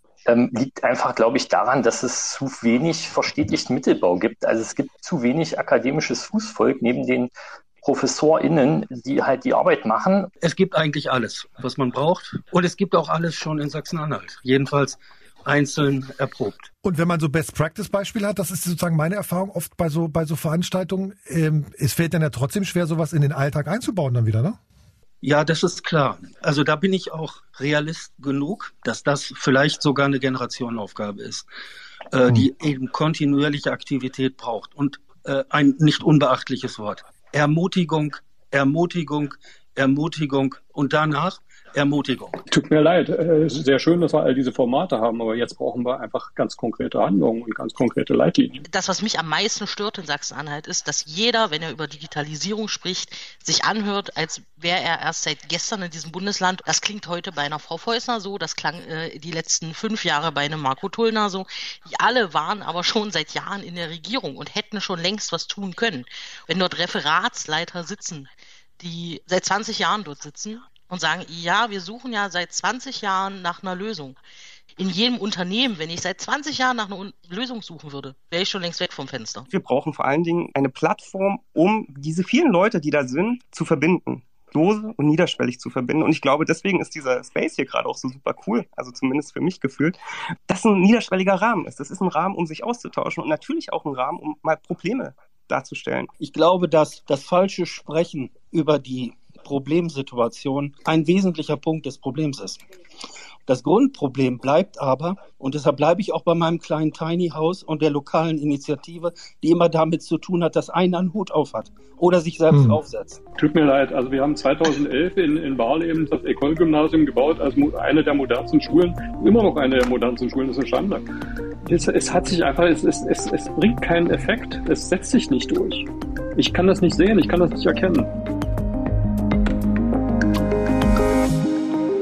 ähm, liegt einfach, glaube ich, daran, dass es zu wenig verstetigten Mittelbau gibt. Also es gibt zu wenig akademisches Fußvolk neben den ProfessorInnen, die halt die Arbeit machen. Es gibt eigentlich alles, was man braucht. Und es gibt auch alles schon in Sachsen-Anhalt. Jedenfalls einzeln erprobt. Und wenn man so Best-Practice-Beispiele hat, das ist sozusagen meine Erfahrung oft bei so, bei so Veranstaltungen, ähm, es fällt dann ja trotzdem schwer, sowas in den Alltag einzubauen dann wieder, ne? Ja, das ist klar. Also da bin ich auch Realist genug, dass das vielleicht sogar eine Generationenaufgabe ist, äh, hm. die eben kontinuierliche Aktivität braucht. Und äh, ein nicht unbeachtliches Wort. Ermutigung, Ermutigung, Ermutigung und danach Ermutigung. Tut mir leid. Äh, es ist sehr schön, dass wir all diese Formate haben, aber jetzt brauchen wir einfach ganz konkrete Handlungen und ganz konkrete Leitlinien. Das, was mich am meisten stört in Sachsen-Anhalt, ist, dass jeder, wenn er über Digitalisierung spricht, sich anhört, als wäre er erst seit gestern in diesem Bundesland. Das klingt heute bei einer Frau Feusner so, das klang äh, die letzten fünf Jahre bei einem Marco Tullner so. Die alle waren aber schon seit Jahren in der Regierung und hätten schon längst was tun können. Wenn dort Referatsleiter sitzen, die seit 20 Jahren dort sitzen, und sagen, ja, wir suchen ja seit 20 Jahren nach einer Lösung. In jedem Unternehmen, wenn ich seit 20 Jahren nach einer Lösung suchen würde, wäre ich schon längst weg vom Fenster. Wir brauchen vor allen Dingen eine Plattform, um diese vielen Leute, die da sind, zu verbinden lose und niederschwellig zu verbinden. Und ich glaube, deswegen ist dieser Space hier gerade auch so super cool, also zumindest für mich gefühlt, dass ein niederschwelliger Rahmen ist. Das ist ein Rahmen, um sich auszutauschen und natürlich auch ein Rahmen, um mal Probleme darzustellen. Ich glaube, dass das falsche Sprechen über die Problemsituation ein wesentlicher Punkt des Problems ist. Das Grundproblem bleibt aber, und deshalb bleibe ich auch bei meinem kleinen Tiny House und der lokalen Initiative, die immer damit zu tun hat, dass einer einen Hut auf hat oder sich selbst hm. aufsetzt. Tut mir leid, also wir haben 2011 in, in Barleben das Ecole-Gymnasium gebaut als eine der modernsten Schulen, immer noch eine der modernsten Schulen, das ist ein Standard. Es, es hat sich einfach, es, es, es, es bringt keinen Effekt, es setzt sich nicht durch. Ich kann das nicht sehen, ich kann das nicht erkennen.